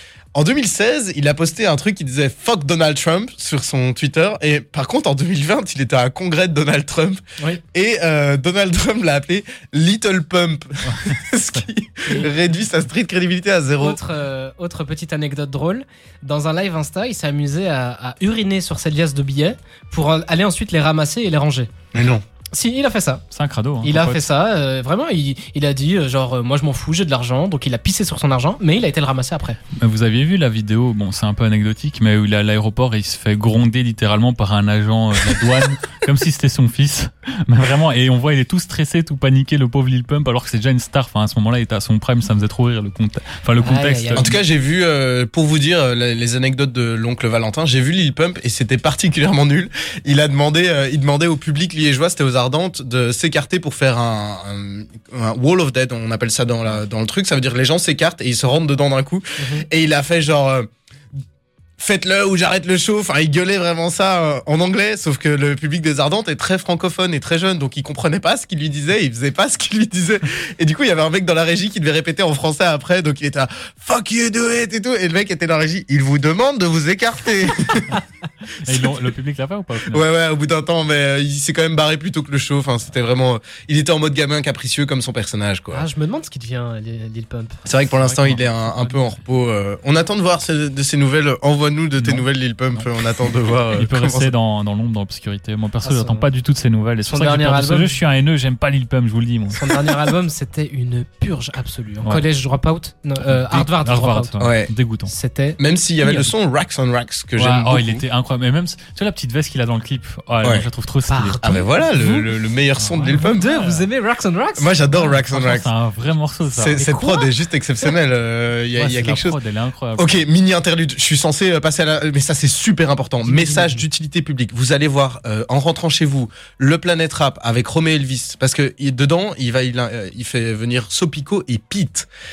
En 2016, il a posté un truc qui disait fuck Donald Trump sur son Twitter. Et par contre, en 2020, il était à un congrès de Donald Trump. Oui. Et euh, Donald Trump l'a appelé Little Pump. ce qui réduit sa street crédibilité à zéro. Autre, euh, autre petite anecdote drôle, dans un live Insta, il s'est amusé à, à uriner sur ses liasses de billets pour en- aller ensuite les ramasser et les ranger. Mais non. Si, il a fait ça. C'est un crado. hein, Il ton a pote. fait ça, euh, vraiment, il, il a dit, euh, genre, euh, moi je m'en fous, j'ai de l'argent, donc il a pissé sur son argent, mais il a été le ramasser après. Mais Vous aviez vu la vidéo, bon, c'est un peu anecdotique, mais où il est à l'aéroport et il se fait gronder littéralement par un agent euh, de la douane, comme si c'était son fils. Mais vraiment, et on voit, il est tout stressé, tout paniqué, le pauvre Lil Pump, alors que c'est déjà une star. Enfin, à ce moment-là, il était à son prime, ça me faisait trop rire le, conte- enfin, le Aïe, aïe, contexte. aïe. En tout cas, j'ai vu, euh, pour vous dire euh, les les anecdotes de l'oncle Valentin, j'ai vu Lil Pump et c'était particulièrement nul. Il a demandé, euh, il demandait au public liégeois, c'était aux Ardentes, de s'écarter pour faire un, un- un wall of dead, on appelle ça dans, la, dans le truc. Ça veut dire que les gens s'écartent et ils se rentrent dedans d'un coup. Et il a fait genre. euh, Faites-le ou j'arrête le show. Enfin, il gueulait vraiment ça euh, en anglais. Sauf que le public des Ardentes est très francophone et très jeune, donc il comprenait pas ce qu'il lui disait. Il faisait pas ce qu'il lui disait. Et du coup, il y avait un mec dans la régie qui devait répéter en français après. Donc il était à fuck you do it et tout. Et le mec était dans la régie. Il vous demande de vous écarter. Et ils l'ont- le public l'a fait ou pas au final ouais, ouais. Au bout d'un temps, mais euh, il s'est quand même barré plus tôt que le show. Enfin, c'était vraiment. euh, il était en mode gamin capricieux comme son personnage, quoi. Ah, je me demande ce qui devient Lil Lil Pump. C'est vrai que pour C'est l'instant, vrai il qu'on- est un, un peu en repos. euh. on attend de voir ce- de ces nouvelles. euh, Envoie-nous de tes Non. nouvelles, Lil Pump. On attend de voir. euh, Il peut comment ça- rester dans, dans l'ombre, dans l'obscurité. Moi, perso, Ah, son- j'attends pas du tout de ses nouvelles. Et c'est son pour ça que j'ai dernier peur de ce album. jeu. Je suis un haineux, j'aime pas Lil Pump, je vous le dis, moi. Son dernier album, c'était une purge absolue. En Ouais. collège dropout, non, euh, Harvard dropout. Harvard, ouais. Ouais. Dégoûtant. C'était Même s'il y avait le son Racks on Racks que Ouais, j'aime oh, beaucoup. il était incroyable. Et même, tu vois, la petite veste qu'il a dans le clip, oh, elle- Ouais. je la trouve trop stylée. Pardon. Ah bah voilà, le, Vous- le- le meilleur son de Ouais, Lil Pump. Deux, vous aimez Racks on Racks Moi j'adore Rax on Franchement, Rax. C'est un vrai morceau, ça. C'est- Ouais, Cette quoi prod est juste exceptionnelle. euh, Il y a, il y a c'est la quelque chose. prod, elle est incroyable. Ok, mini interlude. Je suis censé euh, passer à la. Mais ça, c'est super important. Message d'utilité publique. Vous allez voir, euh, en rentrant chez vous, le Planète Rap avec Romé Elvis. Parce que il- dedans, il, va, il, euh, il fait venir Sopico et Pete.